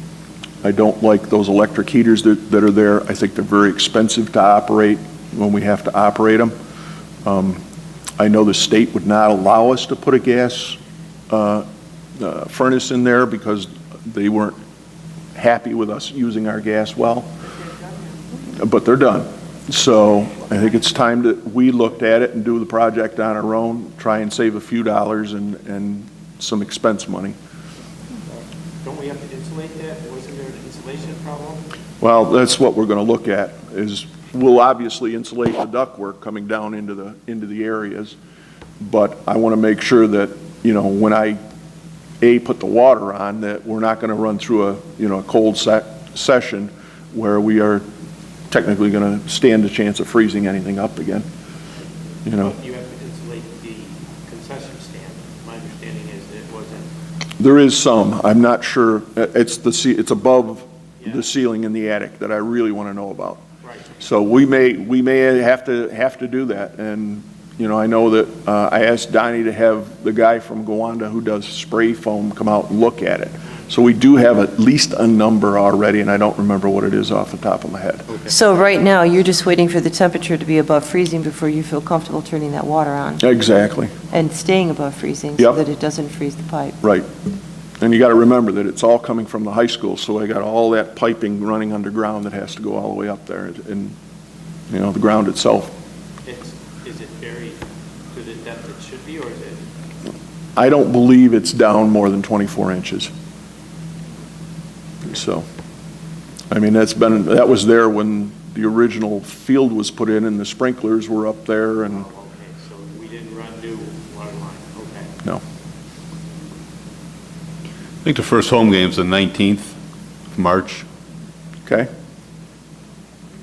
I don't like those electric heaters that, that are there. I think they're very expensive to operate when we have to operate them. Um, I know the state would not allow us to put a gas uh, uh, furnace in there because they weren't happy with us using our gas well. But they're done. So I think it's time that we looked at it and do the project on our own, try and save a few dollars and, and some expense money. Don't we have to insulate that? Wasn't there an insulation problem? Well, that's what we're going to look at, is we'll obviously insulate the ductwork coming down into the, into the areas, but I want to make sure that, you know, when I, A, put the water on, that we're not going to run through a, you know, a cold se- session where we are technically going to stand a chance of freezing anything up again, you know? You have to insulate the concession stand. My understanding is that it wasn't. There is some, I'm not sure, Uh, it's the, ce- it's above Yeah. the ceiling in the attic that I really want to know about. Right. So we may, we may have to, have to do that, and, you know, I know that, uh, I asked Donnie to have the guy from Gowanda who does spray foam come out and look at it. So we do have at least a number already, and I don't remember what it is off the top of my head. So right now, you're just waiting for the temperature to be above freezing before you feel comfortable turning that water on Exactly, and staying above freezing so Yep. that it doesn't freeze the pipe. right. And you gotta remember that it's all coming from the high school, so I got all that piping running underground that has to go all the way up there, and, you know, the ground itself It's, is it buried to the depth it should be, or is it? I don't believe it's down more than 24 inches. So, I mean, that's been, that was there when the original field was put in and the sprinklers were up there and, Oh, okay, so we didn't run new water line, okay. no. I think the first home game's the 19th of March. Okay?